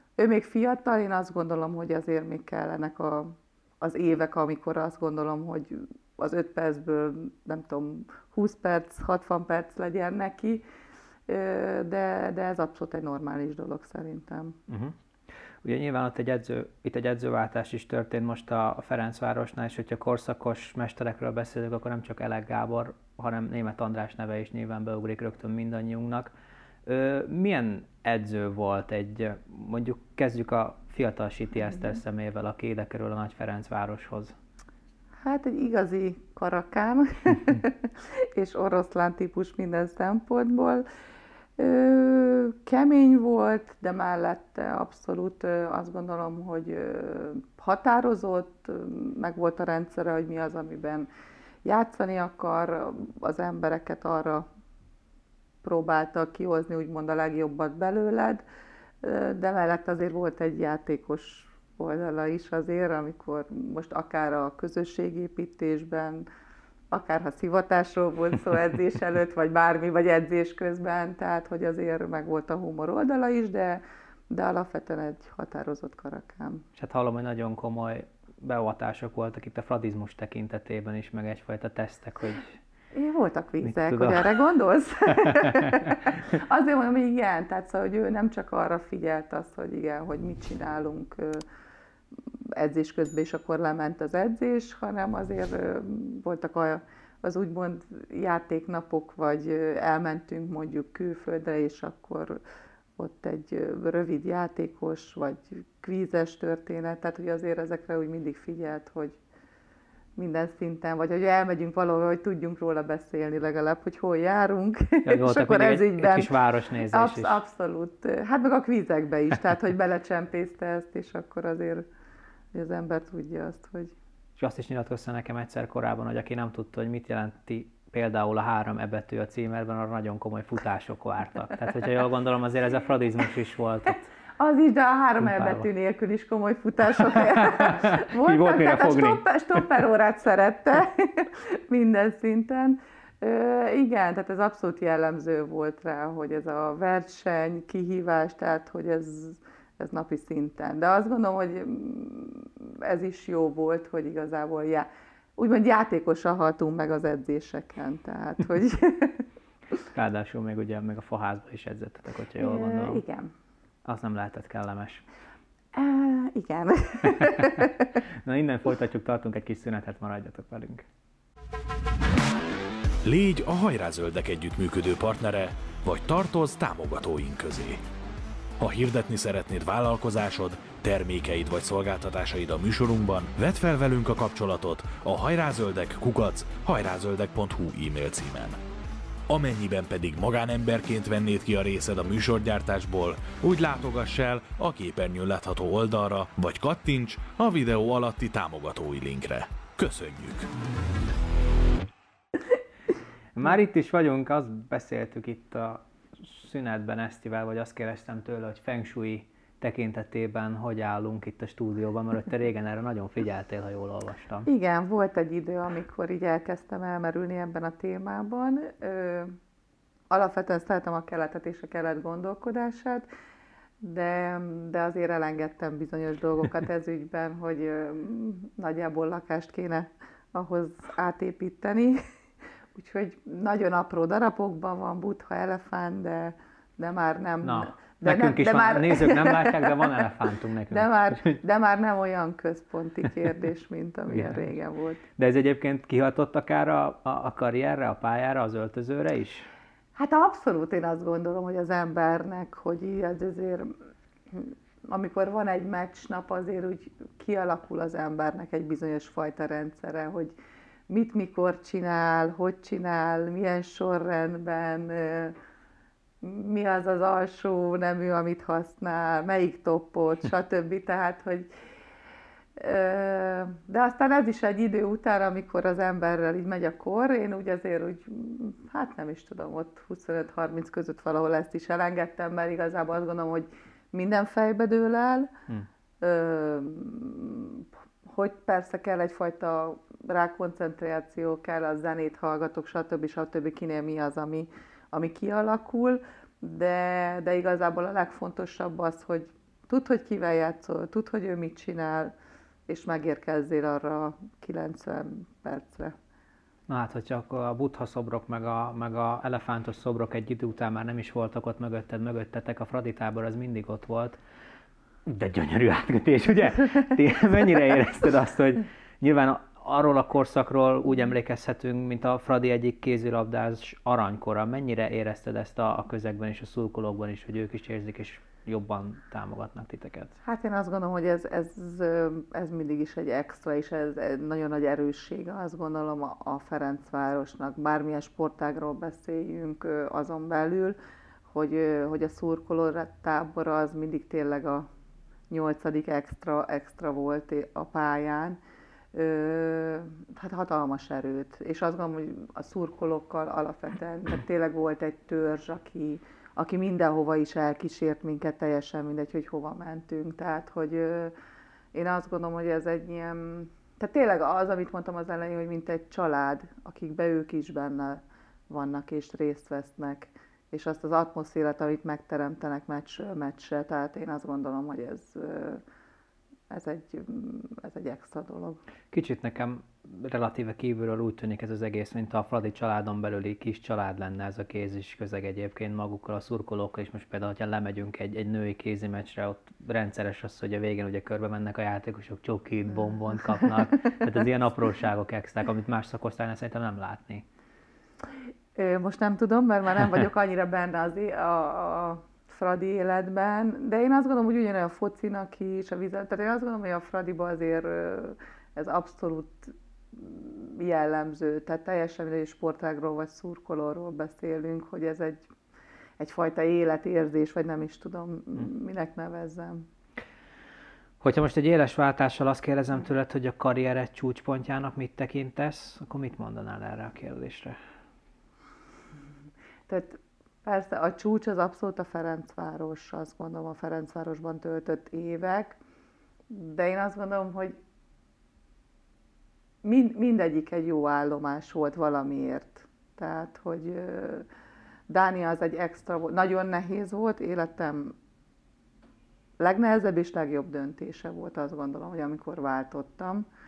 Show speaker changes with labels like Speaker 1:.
Speaker 1: Ő még fiatal, én azt gondolom, hogy azért még kellenek a, az évek, amikor azt gondolom, hogy az 5 percből, nem tudom, 20 perc, 60 perc legyen neki, de, de ez abszolút egy normális dolog szerintem. Uh-huh.
Speaker 2: Ugye nyilván ott egy edző, itt egy edzőváltás is történt most a Ferencvárosnál, és hogyha korszakos mesterekről beszélünk, akkor nem csak Elek Gábor, hanem Német András neve is nyilván beugrik rögtön mindannyiunknak. Milyen edző volt egy, mondjuk kezdjük a fiatal Siti Eszter szemével, aki ide kerül a Nagy Ferencvároshoz?
Speaker 1: Hát egy igazi karakám, és oroszlán típus minden szempontból. Ö, kemény volt, de mellette abszolút ö, azt gondolom, hogy ö, határozott, meg volt a rendszere, hogy mi az, amiben játszani akar, az embereket arra próbálta kihozni, úgymond a legjobbat belőled, de mellett azért volt egy játékos oldala is azért, amikor most akár a közösségépítésben, akár ha szivatásról volt szó edzés előtt, vagy bármi, vagy edzés közben, tehát hogy azért meg volt a humor oldala is, de, de alapvetően egy határozott karakám.
Speaker 2: És hát hallom, hogy nagyon komoly beavatások voltak itt a fradizmus tekintetében is, meg egyfajta tesztek, hogy
Speaker 1: én voltak vízek, hogy erre gondolsz? Azért mondom, hogy igen, tehát szóval, hogy ő nem csak arra figyelt azt, hogy igen, hogy mit csinálunk edzés közben, és akkor lement az edzés, hanem azért voltak a, az úgymond játéknapok, vagy elmentünk mondjuk külföldre, és akkor ott egy rövid játékos, vagy kvízes történet, tehát hogy azért ezekre úgy mindig figyelt, hogy minden szinten, vagy hogy elmegyünk valahol, hogy tudjunk róla beszélni legalább, hogy hol járunk,
Speaker 2: ja, és akkor ez egy, ügyben... Egy kis városnézés absz- is.
Speaker 1: Abszolút. Hát meg a kvízekbe is, tehát hogy belecsempészte ezt, és akkor azért hogy az ember tudja azt, hogy...
Speaker 2: És azt is nyilatkozta nekem egyszer korábban, hogy aki nem tudta, hogy mit jelenti például a három ebetű a címerben, arra nagyon komoly futások vártak. Tehát, hogyha jól gondolom, azért ez a fradizmus is volt ott.
Speaker 1: Az is, de a három elbetű nélkül is komoly futások voltak.
Speaker 2: volt
Speaker 1: tehát a stopper, stopper órát szerette minden szinten. Ö, igen, tehát ez abszolút jellemző volt rá, hogy ez a verseny, kihívás, tehát hogy ez ez napi szinten. De azt gondolom, hogy ez is jó volt, hogy igazából já, úgymond játékosan haltunk meg az edzéseken, tehát hogy...
Speaker 2: Ráadásul még ugye még a faházba is edzettetek, hogyha jól gondolom.
Speaker 1: Igen.
Speaker 2: Az nem lehetett kellemes.
Speaker 1: E, igen.
Speaker 2: Na innen folytatjuk, tartunk egy kis szünetet, maradjatok velünk.
Speaker 3: Légy a hajrázöldek együttműködő partnere, vagy tartoz támogatóink közé. Ha hirdetni szeretnéd vállalkozásod, termékeid vagy szolgáltatásaid a műsorunkban, vedd fel velünk a kapcsolatot a hajrázöldek kukac hajrázöldek.hu e-mail címen. Amennyiben pedig magánemberként vennéd ki a részed a műsorgyártásból, úgy látogass el a képernyőn látható oldalra, vagy kattints a videó alatti támogatói linkre. Köszönjük!
Speaker 2: Már itt is vagyunk, azt beszéltük itt a szünetben Esztivel, vagy azt kérdeztem tőle, hogy Feng Shui tekintetében hogy állunk itt a stúdióban, mert te régen erre nagyon figyeltél, ha jól olvastam.
Speaker 1: Igen, volt egy idő, amikor így elkezdtem elmerülni ebben a témában. Ö, alapvetően szeretem a keletet és a kelet gondolkodását, de, de azért elengedtem bizonyos dolgokat ez ügyben, hogy ö, nagyjából lakást kéne ahhoz átépíteni. Úgyhogy nagyon apró darabokban van butha, elefánt, de, de már nem...
Speaker 2: Na, de nekünk nem, is de van, már... nézők nem látják, de van elefántunk nekünk.
Speaker 1: De már, de már nem olyan központi kérdés, mint amilyen Igen. régen volt.
Speaker 2: De ez egyébként kihatott akár a, a, a karrierre, a pályára, az öltözőre is?
Speaker 1: Hát abszolút én azt gondolom, hogy az embernek, hogy így az azért, amikor van egy meccsnap, azért úgy kialakul az embernek egy bizonyos fajta rendszere, hogy mit mikor csinál, hogy csinál, milyen sorrendben, mi az az alsó nemű, amit használ, melyik toppot, stb. Tehát, hogy de aztán ez is egy idő után, amikor az emberrel így megy a kor, én úgy azért úgy, hát nem is tudom, ott 25-30 között valahol ezt is elengedtem, mert igazából azt gondolom, hogy minden fejbe dől el, hm. Hogy persze kell egyfajta rákoncentráció, kell a zenét hallgatok, stb. stb. kinél mi az, ami, ami kialakul, de, de igazából a legfontosabb az, hogy tud, hogy kivel játszol, tud, hogy ő mit csinál, és megérkezzél arra 90 percre.
Speaker 2: Na hát, hogyha akkor a buddha szobrok, meg a, meg a elefántos szobrok egy idő után már nem is voltak ott mögötted, mögöttetek, a Fradi tábor az mindig ott volt. De gyönyörű átkötés, ugye? Ti mennyire érezted azt, hogy nyilván arról a korszakról úgy emlékezhetünk, mint a Fradi egyik kézilabdás aranykora. Mennyire érezted ezt a, a közegben és a szurkolókban is, hogy ők is érzik és jobban támogatnak titeket?
Speaker 1: Hát én azt gondolom, hogy ez, ez, ez mindig is egy extra, és ez egy nagyon nagy erőssége, azt gondolom a Ferencvárosnak, bármilyen sportágról beszéljünk azon belül, hogy, hogy a szurkoló tábora az mindig tényleg a nyolcadik extra, extra volt a pályán, hát hatalmas erőt. És azt gondolom, hogy a szurkolókkal alapvetően, tehát tényleg volt egy törzs, aki, aki mindenhova is elkísért minket, teljesen mindegy, hogy hova mentünk. Tehát, hogy én azt gondolom, hogy ez egy ilyen, tehát tényleg az, amit mondtam az elején, hogy mint egy család, akikbe ők is benne vannak és részt vesznek, és azt az atmoszférát, amit megteremtenek meccsről meccsre, tehát én azt gondolom, hogy ez, ez egy, ez egy extra dolog.
Speaker 2: Kicsit nekem relatíve kívülről úgy tűnik ez az egész, mint a Fradi családon belüli kis család lenne ez a kézis közeg egyébként magukkal, a szurkolókkal, és most például, ha lemegyünk egy, egy női kézi meccsre, ott rendszeres az, hogy a végén ugye körbe mennek a játékosok, csokit, bombont kapnak, tehát az ilyen apróságok extrák, amit más szakosztálynál szerintem nem látni.
Speaker 1: Most nem tudom, mert már nem vagyok annyira benne az, a, a Fradi életben, de én azt gondolom, hogy ugyanolyan a focinak is, a vizet, tehát én azt gondolom, hogy a Fradiba azért ez abszolút jellemző, tehát teljesen mindegy sportágról vagy szurkolóról beszélünk, hogy ez egy, egyfajta életérzés, vagy nem is tudom, hm. minek nevezzem.
Speaker 2: Hogyha most egy éles váltással azt kérdezem tőled, hogy a karriered csúcspontjának mit tekintesz, akkor mit mondanál erre a kérdésre?
Speaker 1: Tehát Persze, a csúcs az abszolút a Ferencváros, azt gondolom a Ferencvárosban töltött évek, de én azt gondolom, hogy mind, mindegyik egy jó állomás volt valamiért. Tehát, hogy Dánia az egy extra volt, nagyon nehéz volt, életem legnehezebb és legjobb döntése volt, azt gondolom, hogy amikor váltottam.